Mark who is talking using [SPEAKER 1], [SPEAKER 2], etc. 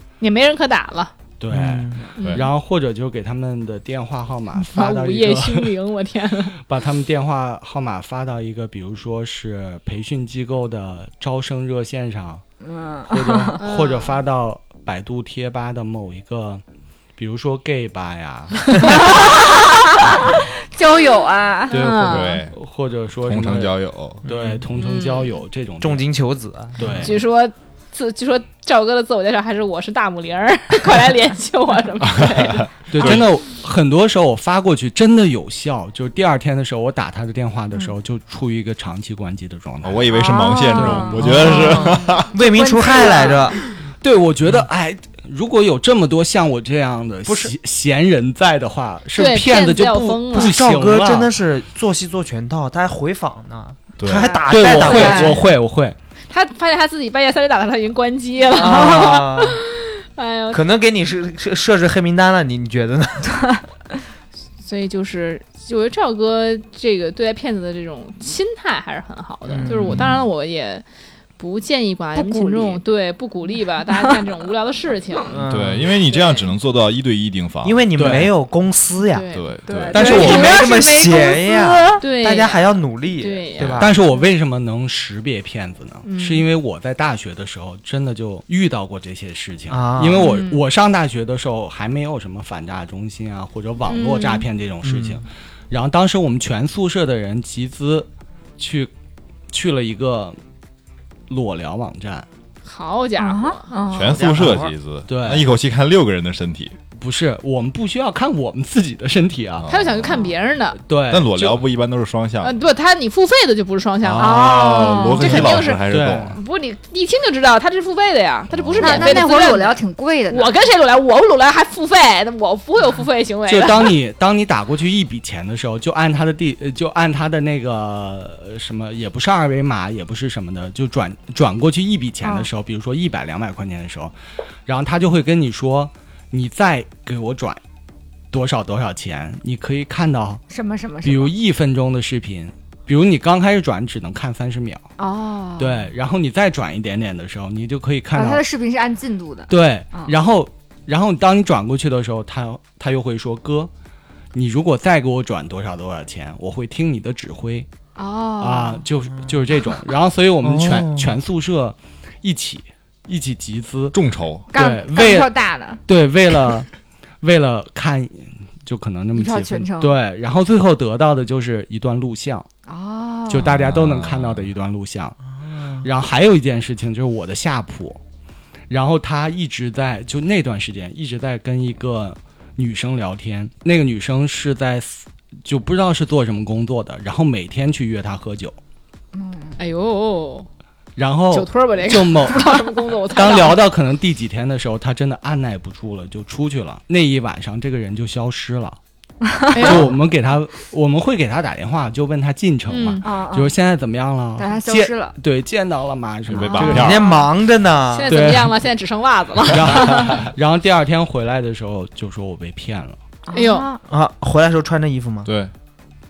[SPEAKER 1] 也没人可打了，
[SPEAKER 2] 对，
[SPEAKER 3] 嗯
[SPEAKER 4] 对
[SPEAKER 2] 然后或者就给他们的电话号码发
[SPEAKER 1] 啊
[SPEAKER 2] 到
[SPEAKER 1] 午
[SPEAKER 2] 一个
[SPEAKER 1] 夜凶铃，我天啊 呐！
[SPEAKER 2] 把他们电话号码发到一个，比如说是培训机构的招生热线上，
[SPEAKER 5] 嗯
[SPEAKER 2] 或者
[SPEAKER 1] 嗯
[SPEAKER 2] 或者发到百度贴吧的某一个，比如说 gay 吧呀，
[SPEAKER 5] 交友啊，
[SPEAKER 2] 对，
[SPEAKER 1] 啊
[SPEAKER 4] 对，
[SPEAKER 2] 或或者说什
[SPEAKER 4] 同城
[SPEAKER 2] 么
[SPEAKER 4] 交友，
[SPEAKER 2] 对同城交友这种
[SPEAKER 3] 重金求子，
[SPEAKER 1] 据
[SPEAKER 2] 对，
[SPEAKER 1] 说自据说赵哥的自我介绍还是我是大母零儿， 快来联系我什么 之类的。
[SPEAKER 2] 对，真的很多时候我发过去真的有效，就是第二天的时候我打他的电话的时候就处于一个长期关机的状态。
[SPEAKER 4] 我以为是盲线
[SPEAKER 5] 啊
[SPEAKER 4] 中，我觉得是
[SPEAKER 3] 为民除害来着。
[SPEAKER 2] 对，我觉得，哎，如果有这么多像我这样的
[SPEAKER 3] 嗯不是
[SPEAKER 2] 闲闲人在的话，是
[SPEAKER 1] 对
[SPEAKER 2] 骗
[SPEAKER 1] 骗子
[SPEAKER 2] 子就
[SPEAKER 1] 要
[SPEAKER 2] 不
[SPEAKER 1] 疯
[SPEAKER 2] 不
[SPEAKER 1] 了
[SPEAKER 2] 行
[SPEAKER 3] 赵哥
[SPEAKER 2] 了
[SPEAKER 3] 真的是做戏做全套，他还回访呢，
[SPEAKER 4] 对
[SPEAKER 3] 他还打
[SPEAKER 2] 对，
[SPEAKER 3] 带
[SPEAKER 2] 我
[SPEAKER 3] 打
[SPEAKER 2] 会
[SPEAKER 3] 回
[SPEAKER 5] 来，
[SPEAKER 2] 我会，我会。
[SPEAKER 1] 他发现他自己半夜三点打他，他已经关机了。
[SPEAKER 3] 啊，
[SPEAKER 1] 哎呦，
[SPEAKER 3] 可能给你设设设置黑名单了，你你觉得呢？
[SPEAKER 1] 所以就是，我觉得赵哥这个对待骗子的这种心态还是很好的。
[SPEAKER 3] 嗯
[SPEAKER 1] 就是我，当然我也不建议广大人民群
[SPEAKER 5] 不鼓励
[SPEAKER 1] 众对不鼓励吧，大家干这种无聊的事 情。
[SPEAKER 3] 嗯
[SPEAKER 4] 对，，因为你这样只能做到一对一订房，
[SPEAKER 3] 因为你
[SPEAKER 2] 对
[SPEAKER 3] 没有公司 呀，
[SPEAKER 1] 对
[SPEAKER 4] 对
[SPEAKER 5] 对
[SPEAKER 2] 但是我
[SPEAKER 3] 们没这么闲
[SPEAKER 5] 闲
[SPEAKER 3] 呀，
[SPEAKER 1] 对，
[SPEAKER 3] 大家还要努力，
[SPEAKER 1] 对呀
[SPEAKER 3] 吧？
[SPEAKER 2] 但是我为什么能识别骗子呢？
[SPEAKER 1] 嗯
[SPEAKER 2] 是因为我在大学的时候真的就遇到过这些事情。
[SPEAKER 3] 啊
[SPEAKER 2] 因为我、
[SPEAKER 1] 嗯
[SPEAKER 2] 我上大学的时候还没有什么反诈中心啊，或者网络诈骗这种事情。
[SPEAKER 3] 嗯
[SPEAKER 2] 然后当时我们全宿舍的人集资去去了一个裸聊网站。
[SPEAKER 1] 好家伙，
[SPEAKER 5] 啊啊，
[SPEAKER 4] 全宿舍集资，
[SPEAKER 2] 对
[SPEAKER 4] 那一口气看六个人的身体，
[SPEAKER 2] 不是，我们不需要看我们自己的身体啊。
[SPEAKER 1] 他就想去看别人的。
[SPEAKER 2] 对，
[SPEAKER 4] 但裸聊
[SPEAKER 2] 就
[SPEAKER 4] 不一般都是双向
[SPEAKER 2] 哦
[SPEAKER 1] 呃，不，他你付费的就不是双向了，
[SPEAKER 4] 哦罗
[SPEAKER 1] 这
[SPEAKER 4] 根基
[SPEAKER 1] 肯
[SPEAKER 4] 老
[SPEAKER 1] 定
[SPEAKER 4] 师
[SPEAKER 1] 是
[SPEAKER 4] 还是
[SPEAKER 2] 对
[SPEAKER 4] 懂了，
[SPEAKER 1] 不你一听就知道他这是付费的呀，他这不是
[SPEAKER 5] 那
[SPEAKER 1] 免
[SPEAKER 5] 那
[SPEAKER 1] 费的。
[SPEAKER 5] 哦那
[SPEAKER 1] 自
[SPEAKER 5] 会儿
[SPEAKER 1] 愿
[SPEAKER 5] 裸
[SPEAKER 1] 的
[SPEAKER 5] 聊挺贵的呢，
[SPEAKER 1] 我跟谁裸聊？我裸聊还付费，那我不会有付费行为
[SPEAKER 2] 就
[SPEAKER 1] 的。
[SPEAKER 2] 当你当你打过去一笔钱的时候，就按他的地，呃就按他的那个呃什么，也不是二维码，也不是什么的，就转转过去一笔钱的时候，
[SPEAKER 5] 嗯
[SPEAKER 2] 比如说一百两百块钱的时候，然后他就会跟你说，你再给我转多少多少钱，你可以看到，
[SPEAKER 5] 什么什么什
[SPEAKER 2] 比
[SPEAKER 5] 么
[SPEAKER 2] 如一分钟的视频。比如你刚开始转只能看三十秒，
[SPEAKER 5] 哦，啊，
[SPEAKER 2] 对，然后你再转一点点的时候，你就可以看到
[SPEAKER 5] 他的视频是按进度的，
[SPEAKER 2] 对
[SPEAKER 5] 嗯，
[SPEAKER 2] 然后然后当你转过去的时候，他他又会说：“哥，你如果再给我转多少多少钱，我会听你的指挥
[SPEAKER 5] 哦
[SPEAKER 2] 啊。”就是就是这种。然后，所以我们全、
[SPEAKER 3] 哦
[SPEAKER 2] 全宿舍一起一起集资，
[SPEAKER 4] 众筹
[SPEAKER 5] 干
[SPEAKER 2] 对
[SPEAKER 5] 干
[SPEAKER 2] 为
[SPEAKER 5] 一票大的，
[SPEAKER 2] 对，为了为了看。就可能那么
[SPEAKER 5] 一
[SPEAKER 2] 几
[SPEAKER 5] 票
[SPEAKER 2] 分
[SPEAKER 5] 全程
[SPEAKER 2] 对，然后最后得到的就是一段录像，
[SPEAKER 5] 哦，
[SPEAKER 2] 就大家都能看到的一段录像。然后还有一件事情就是我的下铺，然后他一直在就那段时间一直在跟一个女生聊天，那个女生是在私就不知道是做什么工作的，然后每天去约他喝酒，
[SPEAKER 1] 哎呦，
[SPEAKER 2] 然
[SPEAKER 1] 酒
[SPEAKER 2] 后
[SPEAKER 1] 托儿吧，这个
[SPEAKER 2] 哦就 某
[SPEAKER 1] 不知道什么工作，我猜
[SPEAKER 2] 当
[SPEAKER 1] 到
[SPEAKER 2] 聊到可能第几天的时候，他真的按耐不住了，就出去了。那一晚上，这个人就消失了。
[SPEAKER 1] 哎呦
[SPEAKER 2] 就我们给他，我们会给他打电话，就问他进程
[SPEAKER 1] 嗯
[SPEAKER 2] 嘛，
[SPEAKER 5] 啊，
[SPEAKER 2] 就是现在怎么样了？
[SPEAKER 5] 但他消
[SPEAKER 2] 见
[SPEAKER 5] 失了，
[SPEAKER 2] 对，见到了吗？什么
[SPEAKER 4] 被
[SPEAKER 2] 这
[SPEAKER 4] 绑
[SPEAKER 2] 个
[SPEAKER 4] 票
[SPEAKER 3] 人家忙着呢
[SPEAKER 1] 现。在怎么样了？现在只剩袜子了。
[SPEAKER 2] 然后，然后第二天回来的时候就说我被骗了，
[SPEAKER 1] 哎呦
[SPEAKER 5] 啊
[SPEAKER 3] 啊，回来时候穿着衣服吗？
[SPEAKER 4] 对，